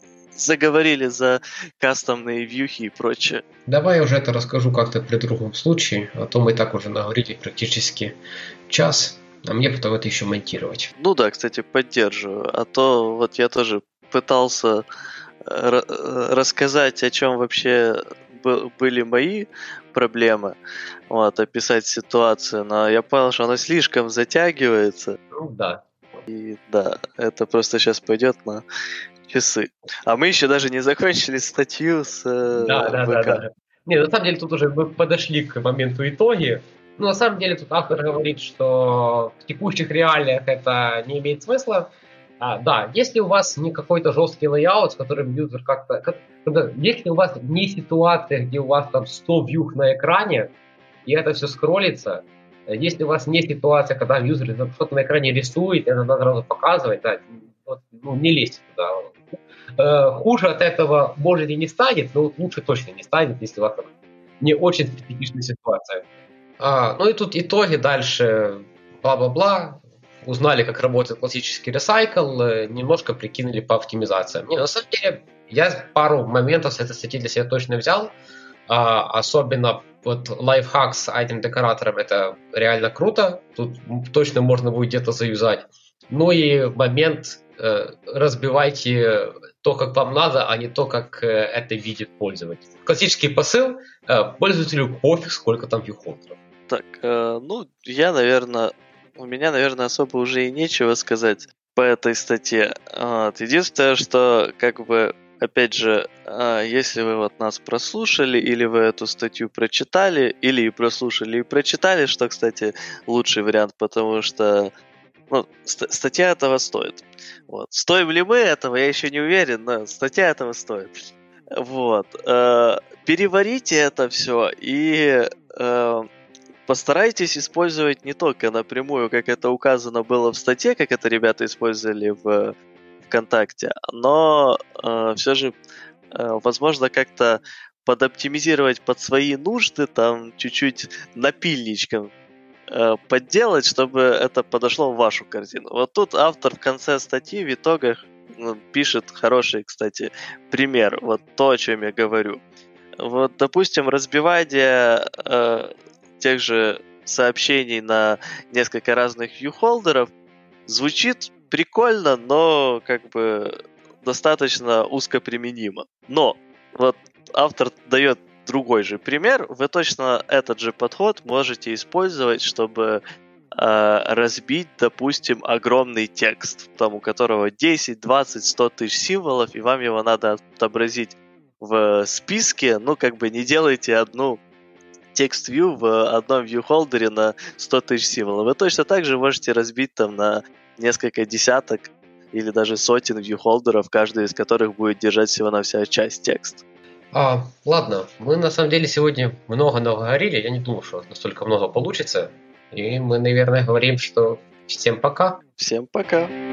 заговорили за кастомные вьюхи и прочее. Давай я уже это расскажу как-то при другом случае, а то мы так уже наговорили практически час, а мне потом это еще монтировать. Ну да, кстати, поддерживаю. А то вот я тоже пытался э, рассказать, о чем вообще были мои проблемы, вот, описать ситуацию, но я понял, что она слишком затягивается. Ну да, и да, это просто сейчас пойдет на часы. А мы еще даже не закончили статью с э, да, да, да, да. Не, на самом деле тут уже мы подошли к моменту итоги. Ну, на самом деле тут автор говорит, что в текущих реалиях это не имеет смысла. А, да, если у вас не какой-то жесткий лейаут, с которым юзер как-то... Как, если у вас не ситуация, где у вас там 100 вьюх на экране, и это все скроллится, если у вас не ситуация, когда юзер что-то на экране рисует, это надо сразу показывать, да, вот, ну, не лезьте туда. Э, хуже от этого может и не станет, но лучше точно не станет, если у вас не очень специфичная ситуация. А, ну и тут итоги дальше, бла-бла-бла, узнали, как работает классический ресайкл, э, немножко прикинули по оптимизациям. Не, на самом деле, я пару моментов с этой статьи для себя точно взял, а, особенно вот лайфхак с этим декоратором это реально круто. Тут точно можно будет где-то заюзать. Ну и момент э, разбивайте то, как вам надо, а не то, как э, это видит пользователь. Классический посыл э, пользователю пофиг, сколько там вьюхолдеров. Так, э, ну, я, наверное, у меня, наверное, особо уже и нечего сказать по этой статье. Вот. Единственное, что как бы опять же, а, если вы вот нас прослушали, или вы эту статью прочитали, или и прослушали и прочитали, что, кстати, лучший вариант, потому что ну, ст- статья этого стоит. Вот. Стоим ли мы этого, я еще не уверен, но статья этого стоит. Вот. Э, переварите это все и э, постарайтесь использовать не только напрямую, как это указано было в статье, как это ребята использовали в ВКонтакте, но э, все же, э, возможно, как-то подоптимизировать под свои нужды, там чуть-чуть напильничком э, подделать, чтобы это подошло в вашу картину. Вот тут автор в конце статьи в итогах пишет хороший, кстати, пример. Вот то, о чем я говорю. Вот, допустим, разбивание э, тех же сообщений на несколько разных viewholderов звучит прикольно, но как бы достаточно узко применимо. Но вот автор дает другой же пример. Вы точно этот же подход можете использовать, чтобы э, разбить, допустим, огромный текст, там у которого 10, 20, 100 тысяч символов, и вам его надо отобразить в списке. Ну, как бы не делайте одну текст view в одном view холдере на 100 тысяч символов. Вы точно так же можете разбить там на несколько десяток или даже сотен вьюхолдеров, каждый из которых будет держать всего на вся часть текст. А, ладно, мы на самом деле сегодня много наговорили, я не думал, что настолько много получится. И мы, наверное, говорим, что всем пока. Всем пока.